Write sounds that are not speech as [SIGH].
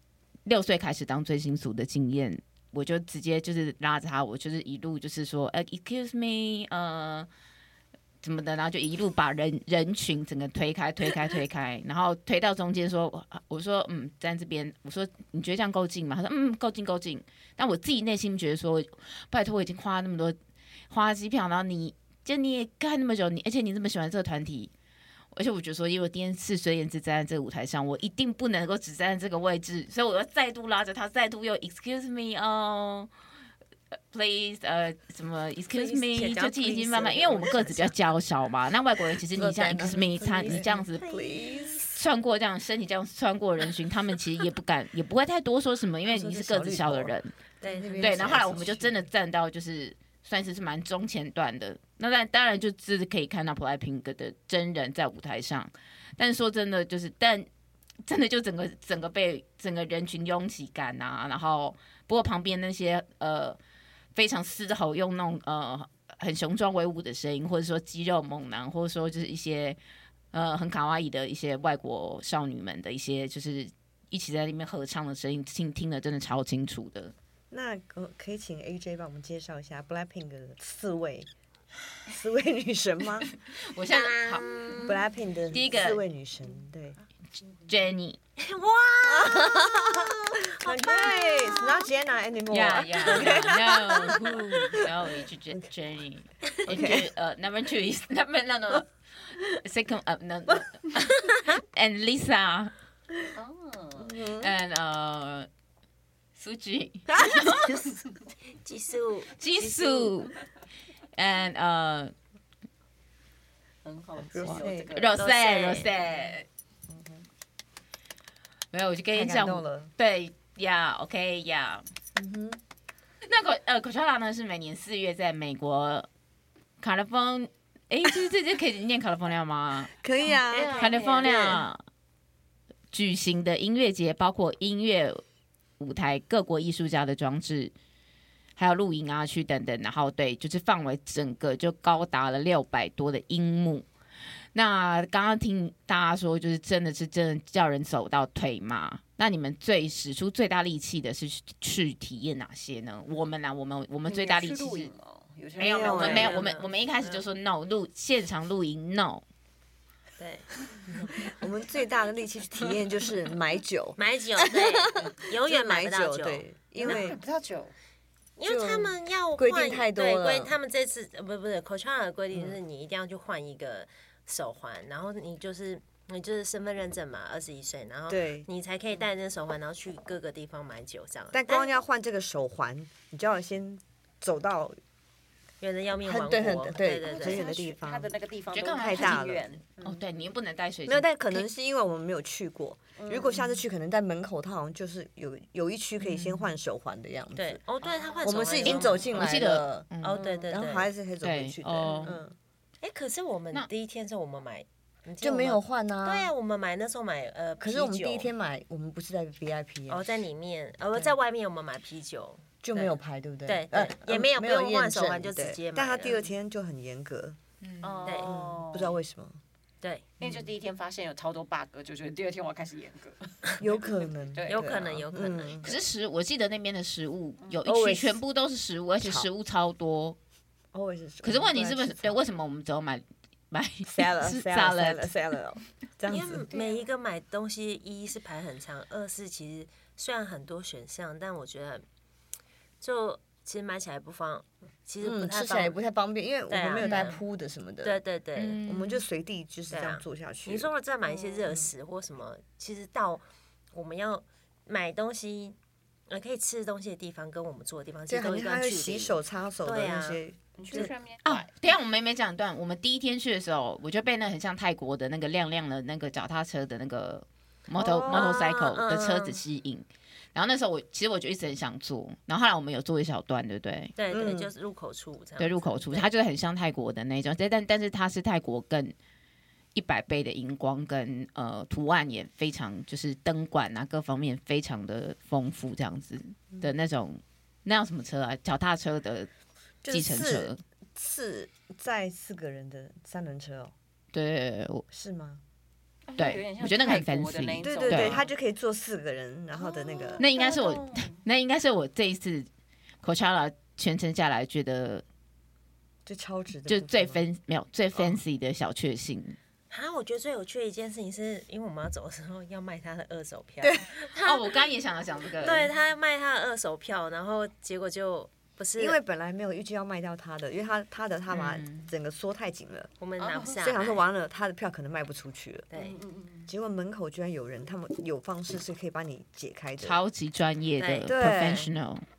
六岁开始当追星族的经验。我就直接就是拉着他，我就是一路就是说，呃、e x c u s e me，呃，怎么的，然后就一路把人人群整个推开、推开、推开，然后推到中间说，我我说嗯，站这边，我说你觉得这样够近吗？他说嗯，够近够近。但我自己内心觉得说，拜托，我已经花那么多花机票，然后你就你也看那么久，你而且你这么喜欢这个团体。而且我觉得说，因为我第一次孙燕姿站在这个舞台上，我一定不能够只站在这个位置，所以我要再度拉着他，再度又 excuse me 哦、呃 please 呃什么 excuse Please， me，姐姐就要自己已经 please 啊慢慢，了因为我们个子比较娇小嘛，那外国人其实你像 [LAUGHS] excuse me，他你这样子 Please，穿过这样身体这样穿过人群，他们其实也不敢，也不会太多说什么，因为你是个子小的人。对那边对，然后后来我们就真的站到就是算是是蛮中前段的。那但当然就是可以看到 Blackpink 的真人在舞台上，但是说真的就是，但 [LAUGHS] 真的就整个整个被整个人群拥挤感啊，然后不过旁边那些呃非常嘶吼用那种呃很雄壮威武的声音，或者说肌肉猛男，或者说就是一些呃很卡哇伊的一些外国少女们的一些就是。一起在那边合唱的声音，听听得真的超清楚的。那可可以请 AJ 帮我们介绍一下 Blackpink 的四位四位女神吗我现在好？Blackpink 的第一个四位女神，对， ，Jenny，好对，It's not Jenna yeah anymore。 yeah no who no it's Je- Jenny and Okay. Je- uh number two is [LAUGHS] number no no no. second uh, no, [LAUGHS] no. and Lisa 哦，Oh. and uh Suji [LAUGHS] 技术 Jisoo and uh 很好吃哦，这个 Rose Rosé Rose 没有，我就跟太你感讲，动了，对呀、o k 呀、那个呃，Coachella 呢是每年四月在美国卡利丰，哎，这这这可以念 California 吗可以啊， ？California 举行的音乐节，包括音乐舞台、各国艺术家的装置，还有露营啊区等等，然后对，就是范围整个就高达了六百多的樱幕。那刚刚听大家说，就是真的是真的叫人走到腿麻。那你们最使出最大力气的是去去体验哪些呢？我们啊，我们我们最大力气露是营哦，有些没有人没有，我们没有，没有我们没有哦我们一开始就说 no 录现场录音 no，对，，我们最大的力气去体验就是买酒买 [LAUGHS] 酒对， [LAUGHS] 永远买买不到酒，对，因为不到酒，因为他们要换规定太多对了嗯规他们这次呃不不是 Coachella 的规定就是你一定要去换一个手环，然后你就是你就是身份认证嘛，二十一岁，然后对你才可以戴那手环，然后去各个地方买酒这样。哎但光要换这个手环，你就要先走到远的要命王很国，对很对对对很对远的地方他的那个地方觉得都太大很了远哦对，你又不能带水晶，嗯没有，但可能是因为我们没有去过。嗯如果下次去，可能在门口，它好像就是有有一区可以先换手环的样嗯子。对，哦对，他换手环我们是已经走进我来记得了，嗯哦对对然后对，还是可以走回对去哦的。嗯，哎，可是我们那第一天是我们买，你记得就我没们有换啊。对啊，我们买那时候买呃，可是我们啤酒第一天买，我们不是在 VIP 哦啊，在里面，呃在外面我们买啤酒，就没有排，对不对？对呃对呃也没有没不用验换手证环就直对接买但他了第二天就很严格，哦，不知道 [LAUGHS] 为什么，对，因为就第一天发现有超多 bug，就觉得第二天我要开始严格。有可能，对有对可啊能有可能，可是食，我记得那边的食物有一区嗯 Always 全部都是食物，而且食物超多。 always。可是问题是不是对？为什什么我们只有买买 [LAUGHS] salad 是 salad？salad [LAUGHS] salad 哦这样因为子？啊每一个买东西，一是排很长，二是其实虽然很多选项，但我觉得就其实买起来不方，其实不嗯，太吃起来方也不太方便，因为我对啊们没有带对啊铺的什么的。对对对。我们就随地就是嗯这对样啊做下去。你说了再买一些热食或什么，其实到我们要买东西，呃，可以吃的东西的地方跟我们住的地方，其对，实都肯有一定还段距有离。洗手、擦手的对啊那些，你去上面啊，等一下我们没讲一段。我们第一天去的时候，我就被那很像泰国的那个亮亮的那个脚踏车的那个 motor、哦 motorcycle 嗯的车子吸引。然后那时候我其实我就一直很想坐，然后后来我们有做一小段，对不对？对对，嗯就是入口处这样子。对，入口处，对它就是很像泰国的那种，但但但是它是泰国更一百倍的荧光跟呃图案也非常，就是灯管啊各方面非常的丰富，这样子的那种那叫什么车啊？脚踏车的就是计程车四，四载四个人的三轮车哦，对，我是吗？对我觉得那个很泰国的 fancy 那一对种对对对，他就可以坐四个人，然后的那个那应该是我，那应该是我这一次 Coachella 全程下来觉得最超值的部就最分吗，分没有最 fancy 的小确幸。啊，我觉得最有趣的一件事情是，因为我们要走的时候要卖他的二手票，哦，我刚刚也想要讲这个，对他卖他的二手票，然后结果就不是因为本来没有预计要卖掉他的，因为他他的他把嗯整个缩太紧了，我们拿不下哦所以想说来，完了他的票可能卖不出去了。嗯对结果门口居然有人，他们有方式是可以帮你解开的，超级专业的对对 professional，